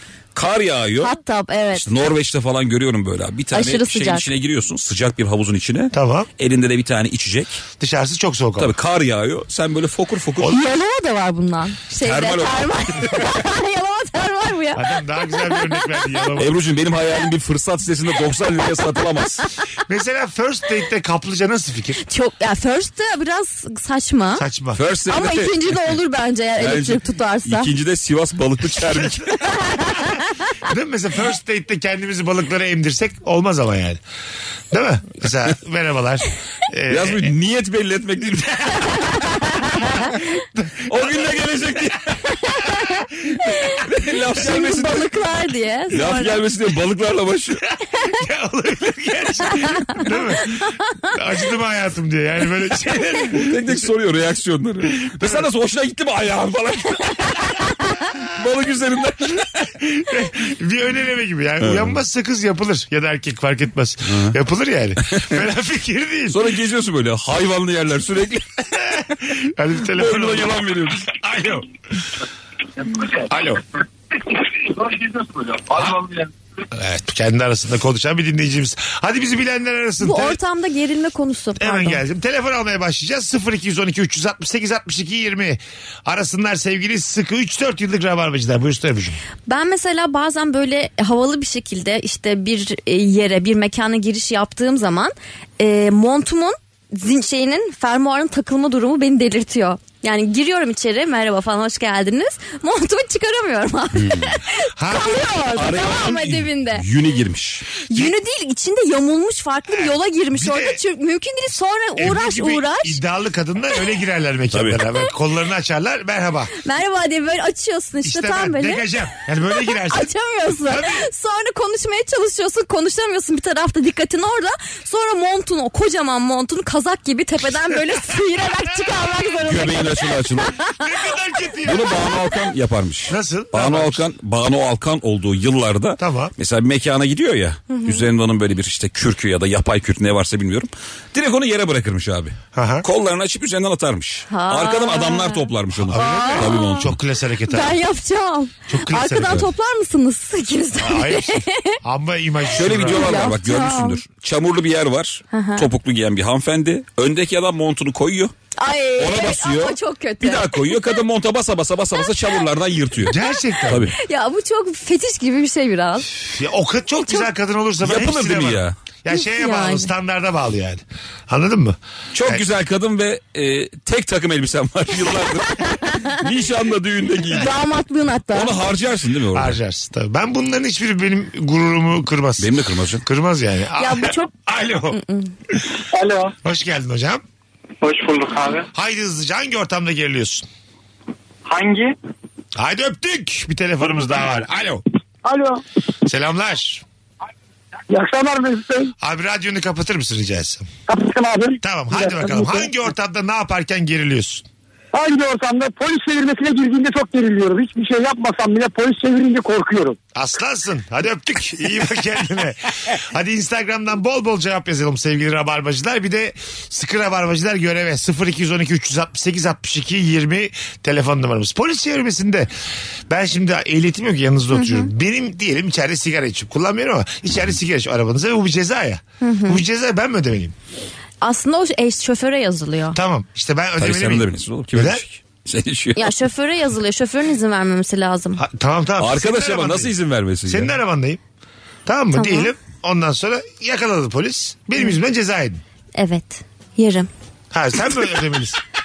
Kar yağıyor. Hot tub evet. İşte Norveç'te falan görüyorum böyle abi. Bir tane Aşırı şeyin sıcak. içine giriyorsun sıcak bir havuzun içine. Tamam. Elinde de bir tane içecek. Dışarısı çok soğuk ama. Tabii kar yağıyor. Sen böyle fokur fokur. Yalova da var bundan. Şeyde, Termal termal. o. Yalova termal bu ya. Adam daha güzel bir örnek verdi. yalan. Ebru'cum benim hayalim bir fırsat sitesinde 90 liraya satılamaz. Mesela first date'te kaplıca nasıl fikir? Çok ya first de biraz saçma. Saçma. First Ama date'de- ikinci de olur bence eğer Bence- elektrik tutarsa. İkinci de Sivas balıklı çermik. Değil mi? Mesela first date'te kendimizi balıklara emdirsek olmaz ama yani. Değil mi? Mesela merhabalar. Ee, Biraz bir niyet belli etmek değil. mi? o gün de gelecek diye. laf gelmesin Çünkü diye. balıklar diye. Laf Sonra- gelmesin diye balıklarla başlıyor. Ya olabilir gerçekten. Değil mi? Acıdı mı hayatım diye. Yani böyle şeyler. Tek tek soruyor reaksiyonları. Mesela nasıl hoşuna gitti mi ayağın falan. Balık üzerinden. bir önereme gibi. Yani uyanmazsa kız yapılır. Ya da erkek fark etmez. Yapılır yani. Fena fikir değil. Sonra geziyorsun böyle hayvanlı yerler sürekli. Hadi bir telefon Boynuna alalım. yalan veriyoruz. Alo. Alo. Evet kendi arasında konuşan bir dinleyicimiz. Hadi bizi bilenler arasın. Bu Te- ortamda gerilme konusu. Hemen Pardon. geldim. Telefon almaya başlayacağız. 0212 368 62 20. Arasınlar sevgili sıkı 3-4 yıllık rabarbacılar. Buyursun öpücüğüm. Ben mesela bazen böyle havalı bir şekilde işte bir e, yere bir mekana giriş yaptığım zaman e, montumun zin şeyinin fermuarın takılma durumu beni delirtiyor. Yani giriyorum içeri merhaba falan hoş geldiniz. Montumu çıkaramıyorum abi. Hmm. Ha? Kalıyor Araya tamam bakın, dibinde. Yuni girmiş. Yünü değil içinde yamulmuş farklı bir yola girmiş Bir de- orada. Çünkü mümkün değil sonra Ebru uğraş gibi uğraş. İddialı kadınlar öyle girerler mekanlara. Ben kollarını açarlar merhaba. Merhaba diye böyle açıyorsun işte, İşte tam ben böyle. degajem. Yani böyle girersin. Açamıyorsun. Sonra konuşmaya çalışıyorsun. Konuşamıyorsun bir tarafta dikkatin orada. Sonra montunu o kocaman montunu kazak gibi tepeden böyle sıyırarak çıkarmak zorunda. Göbeğin açılı açılı. ne kadar kötü ya. Bunu Banu Alkan yaparmış. Nasıl? Banu Yaparmış. Alkan, Banu Alkan olduğu yıllarda Tamam. mesela bir mekana gidiyor ya. Üzerinde onun böyle bir işte kürkü ya da yapay kürk ne varsa bilmiyorum. Direkt onu yere bırakırmış abi. Aha. Kollarını açıp üzerinden atarmış. Arkadan adamlar toplarmış onu. Tabii onu. Çok klas hareket abi. Ben yapacağım. Çok klasik Arkadan hareket. toplar mısınız ikinizden? biri? Hayır. Ama imaj. Şöyle videolar var bak Yaptım. görmüşsündür. Çamurlu bir yer var. Topuklu giyen bir hanımefendi. Öndeki adam montunu koyuyor. Ay, Ona evet, basıyor. ama çok kötü. Bir daha koyuyor. Kadın monta basa basa basa basa çamurlardan yırtıyor. Gerçekten. Tabii. Ya bu çok fetiş gibi bir şey biraz. Ya o kadar çok güzel kadın olursa ben Yapılır hepsine değil mi varım. ya? Ya şeye bağlı Yani. standarda bağlı yani. Anladın mı? Çok Evet. güzel kadın ve e, tek takım elbisem var yıllardır. Nişanla düğünde giydim. Damatlığın hatta. Onu harcarsın değil mi orada? Harcarsın tabii. Ben bunların hiçbiri benim gururumu kırmaz. Benim de kırmaz canım. Kırmaz yani. Ya bu çok- Mm, Alo. Alo. Hoş geldin hocam. Hoş bulduk abi. Haydi hızlıca hangi ortamda geriliyorsun? Hangi? Haydi öptük. Bir telefonumuz daha var. Alo. Alo. Selamlar. İyi akşamlar Mesut Bey. Abi radyonu kapatır mısın rica etsem? Kapatın abi. Tamam hadi bakalım. Hangi ortamda ne yaparken geriliyorsun? Hangi ortamda polis çevirmesine girdiğinde çok geriliyorum. Hiçbir şey yapmasam bile polis çevirince korkuyorum. Aslansın. Hadi öptük. İyi bak kendine. Hadi Instagram'dan bol bol cevap yazalım sevgili rabarbacılar. Bir de sıkı rabarbacılar göreve 0212 368 62 20 telefon numaramız. Polis çevirmesinde ben şimdi ehliyetim yok yanınızda oturuyorum. Benim diyelim içeride sigara içip kullanmıyorum ama içeride sigara içip arabanıza ve bu bir ceza ya. Bu bir ceza ben mi ödemeliyim? Aslında o eş, şoföre yazılıyor. Tamam işte ben Tabii ödemeli sen de miyim? bilirsin oğlum. Kim Neden? ödeyecek? Sen içiyor. Ya şoföre yazılıyor. Şoförün izin vermemesi lazım. Ha, tamam tamam. Arkadaş Senin ama nasıl arabandayım. izin vermesin E, Senin ya? arabandayım. Tamam mı? Tamam. Değilim. Ondan sonra yakaladı polis. Benim yüzümden ceza yedin. Evet. Yerim. Ha sen böyle ödemelisin.